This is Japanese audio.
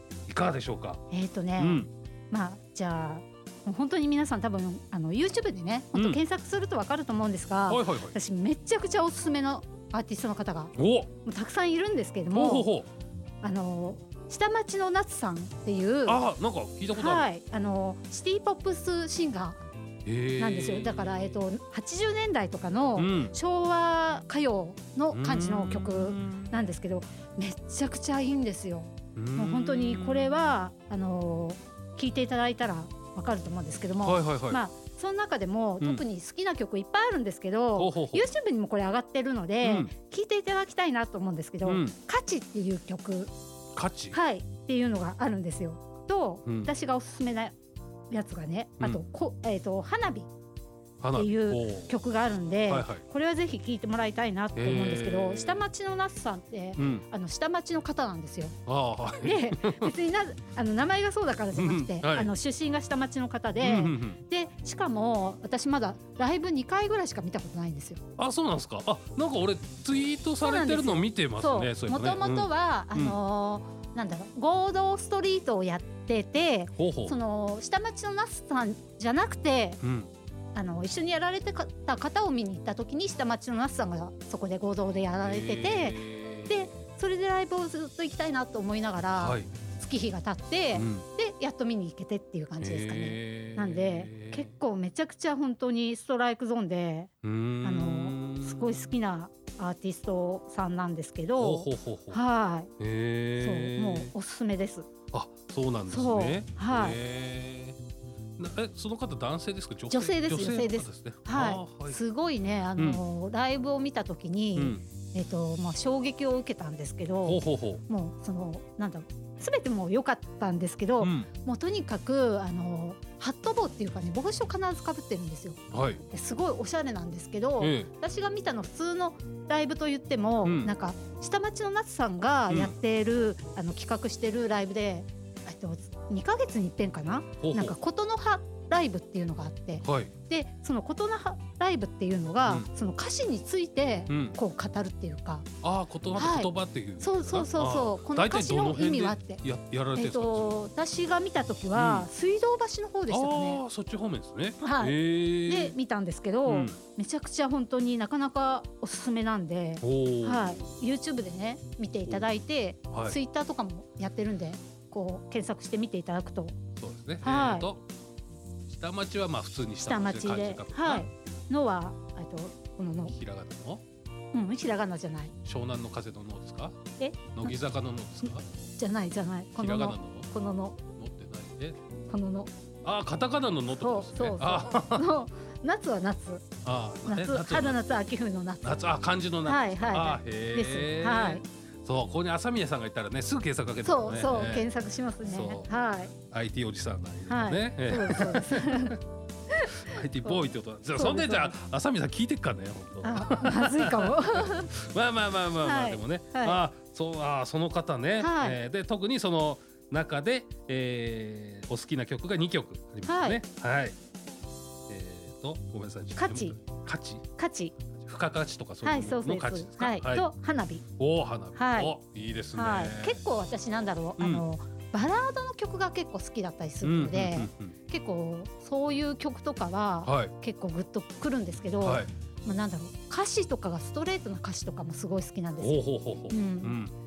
いかがでしょうか、えっとうねんまあじゃあもう本当に皆さん多分あの YouTube でね本う当ん検索するとわかると思うんですはがいはいはい私めちゃくちゃおすすめのアーティストの方がもおうたくさんいるんですけれどほうほうもほあの下町の夏さんっていうああなんか聞いたことある、はい、あのシティポップスシンガへーえなんですよ、だから、えっと、80年代とかうのん、昭和歌謡の感じの曲なんんですけどめちゃくちゃいいんですよ。ももう本当にこれはあの聞いていただいたらわかると思うんですけども、はいはいはい、まあその中でもうん特に好きな曲いっぱいあるんですけほうど、ほうほう YouTube にもこれ上がってるので、うん聞いていただきたいなと思うんですけど「うん、価値」っていう曲価値、はい、っていうのがあるんですよ。と、うん私がおすすめなやつがね、うんあとこ、えー、と花火花っていうおー曲があるんで、はいはいこれはぜひ聴いてもらいたいなと思うんですけど、へー下町のナスさんって、うん、あの下町の方なんですよ。ああはいで別になあの名前がそうだからじゃなくて、うんはいあの出身が下町の方で。うんうんうん、でしかも私まだライブ2回ぐらいしか見たことないんですよ。あそうなんですかあなんか俺ツイートされてるの見てますねそそうういえもばねともとは、うんあのーなんだろう合同ストリートをやってて、うん、ほうほうその下町のナスさんじゃなくてうん、あの一緒にやられてかた方を見に行った時に下町のナスさんがそこで合同でやられててへーでそれでライブをずっと行きたいなと思いながら、はい、月日が経って、うんでやっと見に行けてっていう感じですかね。へーなんで結構めちゃくちゃ本当にストライクゾーンでうーんあのすごい好きなアーティストさんなんですけどほうほうほうほうはい、へーそうもうおすすめです。あ、そうなんですそうね。はいへーなえ、その方男性ですか女性女性です女性ですの方ねあはい、ーはいすごいねあの、ライブを見た時に、うん、えっとまあ、衝撃を受けたんですけほうどほうほもうそのなんだろう全てもう良かったんですけど、う。うん、もうとにかくあのハット帽っていうかね帽子を必ずかぶってるんですよ。はい。ですごいおしゃれなんですけど、ええ、私が見たの普通のライブと言っても、うんなんか下町の夏さんがやってる、あの企画してるライブで、えっと、2ヶ月に一遍かなほうほうなんか琴の葉ライブっていうのがあってはい。でその琴の葉ライブっていうのが、うんその歌詞についてうん、こう語るっていうか、ああ、言葉はいと言葉っていう。そうそうそうそうこの歌詞の意味はっ大体てど。の辺でややられてえるんっですか。と、私が見た時は水道橋の方でしたかあね。あ、そっち方面ですね。はいへえで見たんですけど、うん、めちゃくちゃ本当になかなかおすすめなんで、おお。はい、YouTube でね見ていただいて、はい Twitter とかもやってるんでこう検索して見ていただくとそうですね。はいえーと下町はまあ普通に下町でで、はい、のはえっとこのの、ひらがなのうん、ひらがなじゃない湘南の風ののですか？え乃木坂ののですか？じゃないじゃないこひらがのなののこのの持ってないね。この のあー、カタカナののってことですね。そうそうそうあの夏は夏ー、あー、ね夏夏春夏夏秋冬の夏夏あ漢字の夏。はいはいあはーへいーですはいそうここに朝宮さんがいたらねすぐ検索かけてそもうね。そう、ね検索しますねそう はい IT おじさんがいるのね。そえうですそうですー IT ボーイってことだ。じゃあそうそんでじゃあ朝宮さん聞いてっかね本当。あまずい かもまあまあまあまあまあ、はいでもね、はいあそうあその方ね、はいえーで特にその中で、えーお好きな曲が2曲ありますねはい、えー、とごめんなさい価値価値価値付加価値とかそうはいいうそのうでの価値すですかはい、と花火おお花火、はいおいいですね、はい、結構私なんだろう、うんあのバラードの曲が結構好きだったりすうんるうんので、うん結構そういう曲とかうんははい結構グッとくるんですけど、はいまあ、なんだろう歌詞とかがストレートな歌詞とかもすごい好きなんですほうよ。ほうほうほうううんん